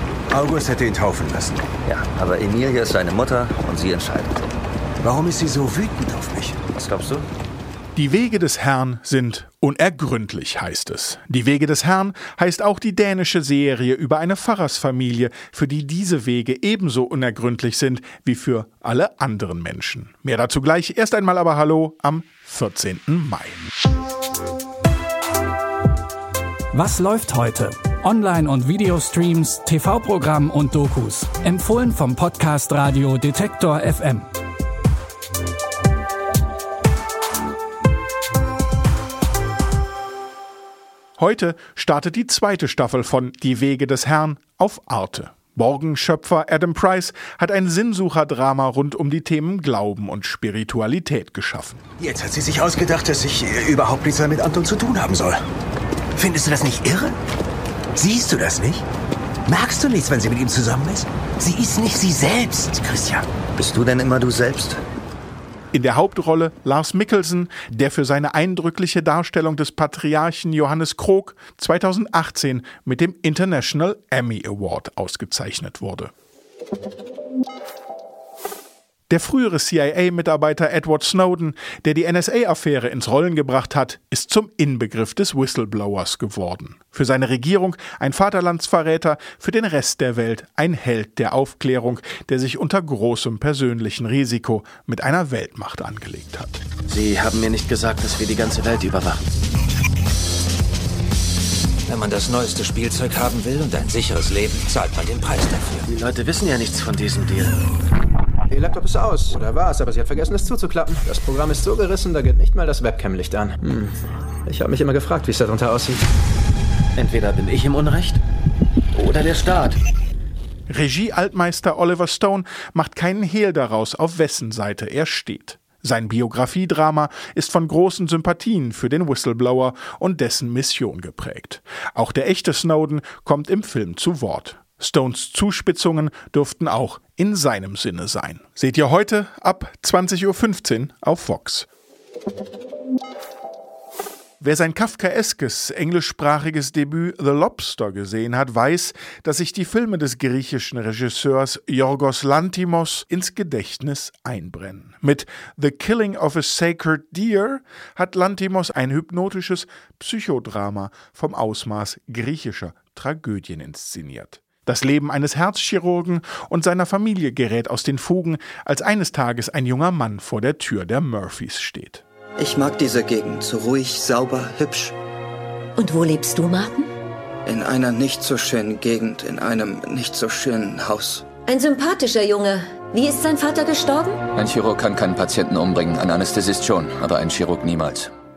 August hätte ihn taufen lassen. Ja, aber Emilie ist seine Mutter und sie entscheidet. Warum ist sie so wütend auf mich? Was glaubst du? Die Wege des Herrn sind unergründlich, heißt es. Die Wege des Herrn heißt auch die dänische Serie über eine Pfarrersfamilie, für die diese Wege ebenso unergründlich sind wie für alle anderen Menschen. Mehr dazu gleich. Erst einmal aber Hallo am 14. Mai. Was läuft heute? Online- und Videostreams, TV-Programm und Dokus. Empfohlen vom Podcast Radio Detektor FM. Heute startet die zweite Staffel von Die Wege des Herrn auf Arte. Morgenschöpfer Adam Price hat ein Sinnsucherdrama rund um die Themen Glauben und Spiritualität geschaffen. Jetzt hat sie sich ausgedacht, dass ich äh, überhaupt nichts mehr mit Anton zu tun haben soll. Findest du das nicht irre? Siehst du das nicht? Merkst du nichts, wenn sie mit ihm zusammen ist? Sie ist nicht sie selbst, Christian. Bist du denn immer du selbst? In der Hauptrolle Lars Mikkelsen, der für seine eindrückliche Darstellung des Patriarchen Johannes Krog 2018 mit dem International Emmy Award ausgezeichnet wurde. Der frühere CIA-Mitarbeiter Edward Snowden, der die NSA-Affäre ins Rollen gebracht hat, ist zum Inbegriff des Whistleblowers geworden. Für seine Regierung ein Vaterlandsverräter, für den Rest der Welt ein Held der Aufklärung, der sich unter großem persönlichen Risiko mit einer Weltmacht angelegt hat. Sie haben mir nicht gesagt, dass wir die ganze Welt überwachen. Wenn man das neueste Spielzeug haben will und ein sicheres Leben, zahlt man den Preis dafür. Die Leute wissen ja nichts von diesem Deal. Ihr Laptop ist aus. Oder war es, aber sie hat vergessen, es zuzuklappen. Das Programm ist so gerissen, da geht nicht mal das Webcam-Licht an. Hm. Ich habe mich immer gefragt, wie es darunter aussieht. Entweder bin ich im Unrecht oder der Staat. Regie-Altmeister Oliver Stone macht keinen Hehl daraus, auf wessen Seite er steht. Sein Biografiedrama ist von großen Sympathien für den Whistleblower und dessen Mission geprägt. Auch der echte Snowden kommt im Film zu Wort. Stones Zuspitzungen dürften auch in seinem Sinne sein. Seht ihr heute ab 20.15 Uhr auf Fox. Wer sein kafkaeskes englischsprachiges Debüt The Lobster gesehen hat, weiß, dass sich die Filme des griechischen Regisseurs Yorgos Lantimos ins Gedächtnis einbrennen. Mit The Killing of a Sacred Deer hat Lantimos ein hypnotisches Psychodrama vom Ausmaß griechischer Tragödien inszeniert. Das Leben eines Herzchirurgen und seiner Familie gerät aus den Fugen, als eines Tages ein junger Mann vor der Tür der Murphys steht. Ich mag diese Gegend, so ruhig, sauber, hübsch. Und wo lebst du, Martin? In einer nicht so schönen Gegend, in einem nicht so schönen Haus. Ein sympathischer Junge. Wie ist sein Vater gestorben? Ein Chirurg kann keinen Patienten umbringen, ein Anästhesist schon, aber ein Chirurg niemals.